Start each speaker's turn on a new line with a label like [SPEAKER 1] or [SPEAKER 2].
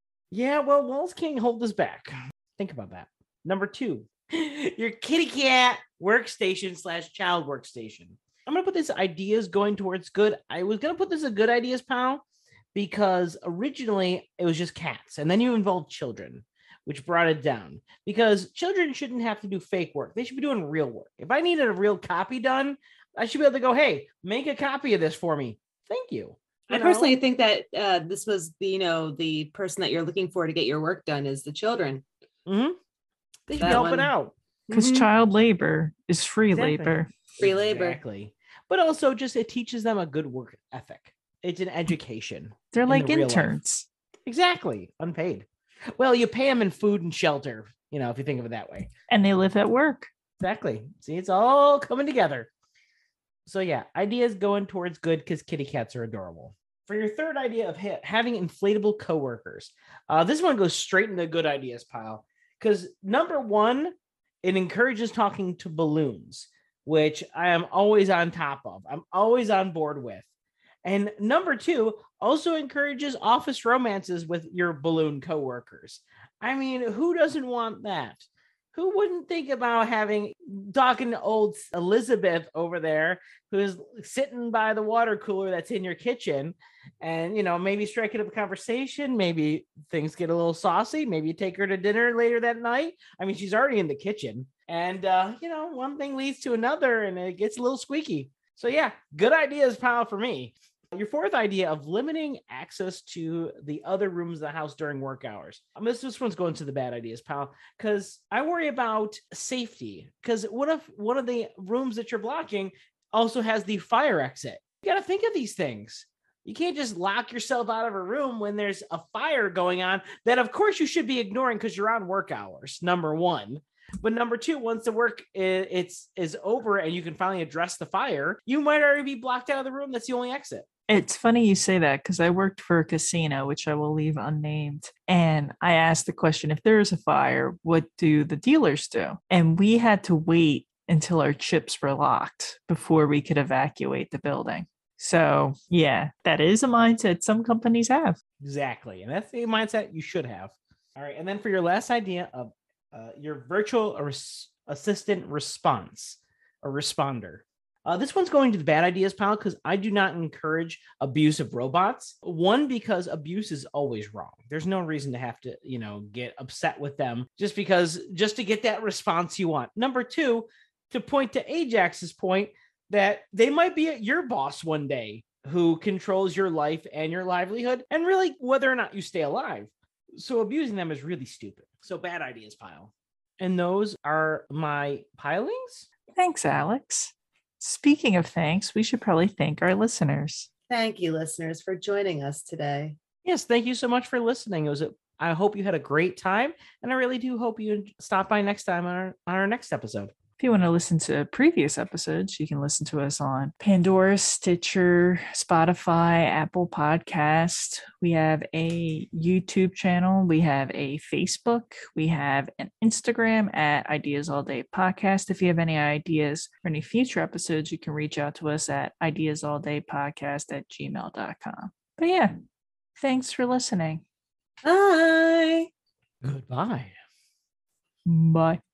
[SPEAKER 1] Yeah, well, walls can't hold us back. Think about that. Number two, your kitty cat workstation slash child workstation. I'm gonna put this ideas going towards good. I was gonna put this a good ideas pile because originally it was just cats, and then you involved children, which brought it down. Because children shouldn't have to do fake work; they should be doing real work. If I needed a real copy done, I should be able to go, "Hey, make a copy of this for me." Thank you.
[SPEAKER 2] I
[SPEAKER 1] know?
[SPEAKER 2] personally think that uh, this was the, you know, the person that you're looking for to get your work done is the children.
[SPEAKER 1] Mhm. They should be helping
[SPEAKER 2] one.
[SPEAKER 1] out.
[SPEAKER 3] Because
[SPEAKER 2] Mhm.
[SPEAKER 3] child labor is free
[SPEAKER 1] Exactly.
[SPEAKER 3] labor.
[SPEAKER 2] Free labor.
[SPEAKER 1] Exactly. But also just it teaches them a good work ethic. It's an education.
[SPEAKER 3] They're
[SPEAKER 1] in
[SPEAKER 3] like
[SPEAKER 1] the
[SPEAKER 3] interns.
[SPEAKER 1] Exactly. Unpaid. Well, you pay them in food and shelter, you know, if you think of it that way.
[SPEAKER 3] and they live at work.
[SPEAKER 1] Exactly. See, it's all coming together. So yeah, ideas going towards good because kitty cats are adorable. For your third idea of ha- having inflatable coworkers, uh, this one goes straight in the good ideas pile because number one, it encourages talking to balloons, which I am always on top of. I'm always on board with. And number two, also encourages office romances with your balloon coworkers. I mean, who doesn't want that? Who wouldn't think about having talking to old Elizabeth over there who's sitting by the water cooler that's in your kitchen and you know maybe striking up a conversation maybe things get a little saucy maybe you take her to dinner later that night. I mean she's already in the kitchen. And uh you know one thing leads to another and it gets a little squeaky. So yeah good ideas pile for me your fourth idea of limiting access to the other rooms of the house during work hours. Um, this, this one's going to the bad ideas, pal, because I worry about safety. Because what if one of the rooms that you're blocking also has the fire exit? You got to think of these things. You can't just lock yourself out of a room when there's a fire going on that, of course, you should be ignoring because you're on work hours, number one. But number two, once the work i- it's is over and you can finally address the fire, you might already be blocked out of the room. That's the only exit.
[SPEAKER 3] It's funny you say that because I worked for a casino, which I will leave unnamed. And I asked the question if there is a fire, what do the dealers do? And we had to wait until our chips were locked before we could evacuate the building. So, yeah, that is a mindset some companies have.
[SPEAKER 1] Exactly. And that's the mindset you should have. All right. And then for your last idea of uh, your virtual assistant response, a responder. Uh, this one's going to the bad ideas pile because I do not encourage abuse of robots. One, because abuse is always wrong. There's no reason to have to, you know, get upset with them just because, just to get that response you want. Number two, to point to Ajax's point that they might be your boss one day who controls your life and your livelihood and really whether or not you stay alive. So abusing them is really stupid. So bad ideas pile. And those are my pilings.
[SPEAKER 3] Thanks, Alex. Speaking of thanks, we should probably thank our listeners.
[SPEAKER 2] Thank you, listeners, for joining us today.
[SPEAKER 1] Yes, thank you so much for listening. It was a, I hope you had a great time and I really do hope you stop by next time on our, on our next episode.
[SPEAKER 3] If you want to listen to previous episodes, you can listen to us on Pandora, Stitcher, Spotify, Apple Podcast. We have a YouTube channel. We have a Facebook. We have an Instagram at Ideas All Day Podcast. If you have any ideas for any future episodes, you can reach out to us at Ideas All Day Podcast at gmail.com. But yeah, thanks for listening.
[SPEAKER 2] Bye.
[SPEAKER 1] Goodbye.
[SPEAKER 3] Bye.